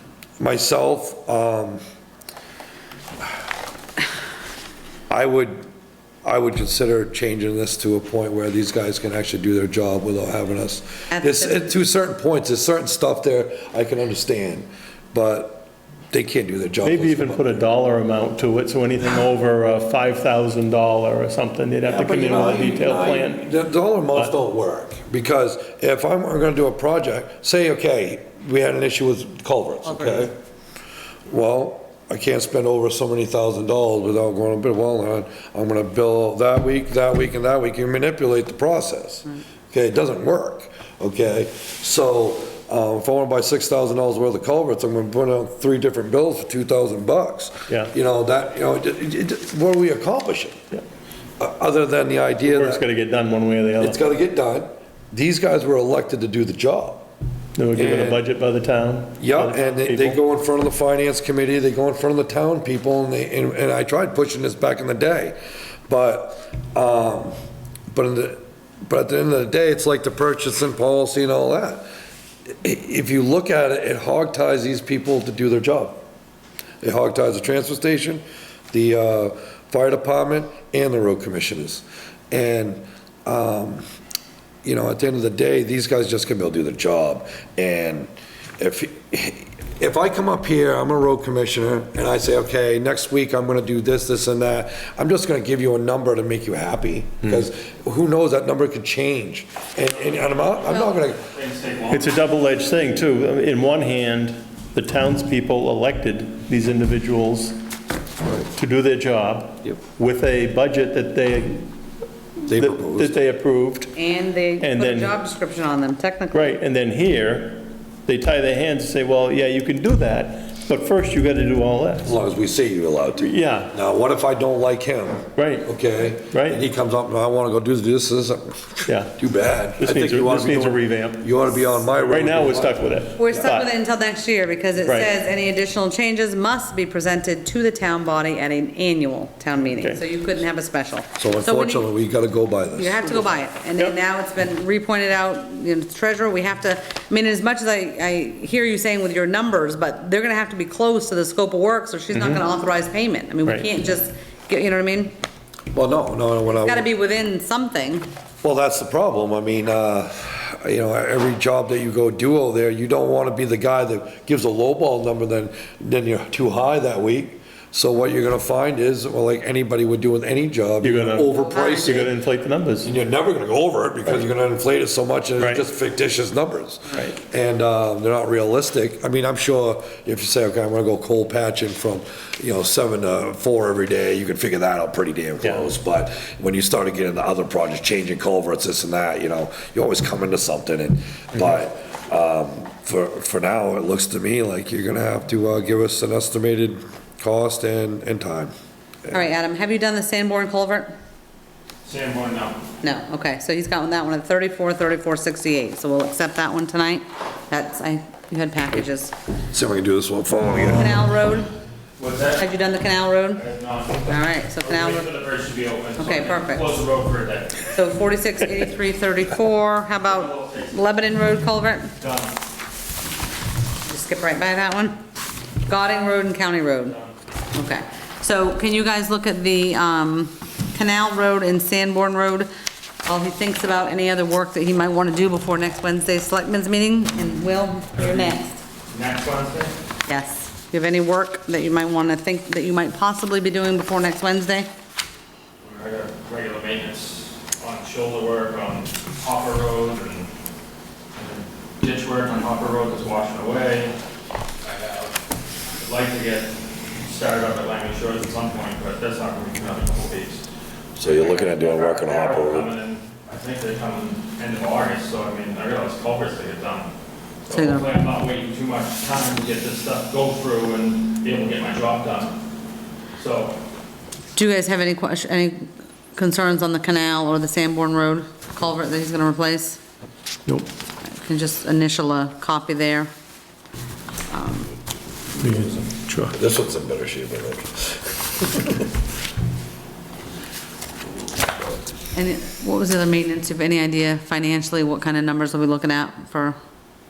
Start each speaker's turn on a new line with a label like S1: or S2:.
S1: Myself, um, I would, I would consider changing this to a point where these guys can actually do their job without having us.
S2: At
S1: There's,
S2: the-
S1: to certain points, there's certain stuff there I can understand, but they can't do their job.
S3: Maybe even put a dollar amount to it, so anything over uh, $5,000 or something, they'd have to come in with a detailed plan.
S1: The dollar amounts don't work, because if I'm gonna do a project, say, okay, we had an issue with culverts, okay? Well, I can't spend over so many thousand dollars without going, but well, uh, I'm gonna bill that week, that week, and that week, you manipulate the process. Okay, it doesn't work, okay? So, um, if I wanna buy six thousand dollars worth of culverts, I'm gonna put out three different bills for two thousand bucks.
S3: Yeah.
S1: You know, that, you know, it- it- it- what are we accomplishing?
S3: Yeah.
S1: O- Uh, Other than the idea that.
S3: Work's gotta get done one way or the
S1: It's
S3: other.
S1: gotta get done. These guys were elected to do the job.
S3: They were given a
S1: Yeah.
S3: budget by the town.
S1: Yeah,
S3: by the
S1: and they, they
S3: people.
S1: go in front of the finance committee, they go in front of the town people, and they, and, and I tried pushing this back in the day. But, um, but in the, but at the end of the day, it's like the purchasing policy and all that. I- If you look at it, it hog ties these people to do their job. It hog ties the transfer station, the, uh, fire department, and the road commissioners. And, um, you know, at the end of the day, these guys just can be able to do their job. And if, if I come up here, I'm a road commissioner, and I say, okay, next week I'm gonna do this, this and that, I'm just gonna give you a number to make you happy,
S3: Hmm.
S1: because who knows, that number could change. And, and I'm not, I'm not gonna,
S3: It's a double-edged thing, too. In one hand, the townspeople elected these individuals to do their job
S1: Yep.
S3: with a budget that they,
S1: they
S3: that that
S1: proposed.
S3: they approved.
S2: And they
S3: And
S2: put a
S3: then-
S2: job description on them technically.
S3: Right, and then here, they tie their hands and say, well, yeah, you can do that, but first you gotta do all
S1: As
S3: this.
S1: long as we say you're allowed to.
S3: Yeah.
S1: Now, what if I don't like him?
S3: Right.
S1: Okay?
S3: Right.
S1: And he comes up, and I wanna go do this, this,
S3: Yeah.
S1: too bad.
S3: This
S1: I think
S3: needs a-
S1: you ought to
S3: this
S1: be
S3: needs a
S1: doing-
S3: revamp.
S1: You ought to be on my road.
S3: Right now, we're
S1: with my-
S3: stuck with it.
S2: We're stuck with
S3: But-
S2: it until next year because it
S3: Right.
S2: says any additional changes must be presented to the town body at an annual town meeting.
S3: Okay.
S2: So you couldn't have a special.
S1: So
S2: when you-
S1: unfortunately, we gotta go by
S2: You
S1: this.
S2: have to go buy it. And then
S3: Yep.
S2: now it's been repointed out, you know, treasurer, we have to, I mean, as much as I, I hear you saying with your numbers, but they're gonna have to be close to the scope of work, so she's not gonna authorize payment. I mean, we
S3: Mm-hmm. Right.
S2: can't just, get you know what I mean?
S1: Well, no, no, when I.
S2: Gotta be within something.
S1: Well, that's the problem. I mean, uh, you know, every job that you go do over there, you don't want to be the guy that gives a lowball number, then, then you're too high that week. So what you're gonna find is, well, like anybody would do with any job,
S3: You're
S1: you're
S3: gonna-
S1: gonna overprice
S3: You're
S1: it.
S3: gonna inflate the numbers.
S1: And you're never gonna go over it because you're gonna inflate it so much and
S3: Right.
S1: it's just fictitious numbers.
S3: Right.
S1: And, um, they're not realistic. I mean, I'm sure if you say, okay, I'm gonna go coal patching from, you know, seven to four every day, you can figure that out pretty damn
S3: Yeah.
S1: close. But when you start to get into other projects, changing culverts, this and that, you know, you always come into something and,
S3: Mm-hmm.
S1: but, um, for, for now, it looks to me like you're gonna have to, uh, give us an estimated cost and, and time.
S2: All right, Adam, have you done the Sanborn culvert?
S4: Sanborn, no.
S2: No, okay, so he's got that one at 34, 34, 68, so we'll accept that one tonight. That's, I, you had packages.
S1: See if I can do this one following again.
S2: Canal Road,
S4: What's that?
S2: have you done the Canal Road?
S4: I've not.
S2: All right, so Canal,
S4: Wait for
S2: Road.
S4: the bridge to be open. so
S2: Okay,
S4: I can
S2: perfect.
S4: Close the road for a day.
S2: so 46, 83, 34, how about Lebanon Road culvert?
S4: Done.
S2: Just skip right by that one. Godding Road and County Road. Okay, so can you guys look at the um, Canal Road and Sanborn Road while he thinks about any other work that he might want to do before next Wednesday's Selectmen's meeting? And Will, you're next.
S4: Next Wednesday?
S2: Yes. Do you have any work that you might want to think, that you might possibly be doing before next Wednesday?
S4: I got regular maintenance on shoulder work on Hopper Road and and ditch work on Hopper Road that's washing away. I have, I'd like to get started up at Langley Shores at some point, but that's not gonna be another couple weeks.
S1: So you're looking at doing work on Hopper Road?
S4: Coming in- I think they come in end of August, so I mean, I realize culverts they get done.
S2: So
S4: So
S2: you're-
S4: hopefully I'm not waiting too much time to get this stuff go through and be able to get my job done. So,
S2: Do you guys have any question, any concerns on the canal or the Sanborn Road culvert that he's going to replace?
S3: Nope.
S2: Can just initial a copy there. Um,
S3: Sure.
S1: This one's in better shape, I think.
S2: And it- what was the other maintenance? If any idea financially, what kind of numbers are we looking at for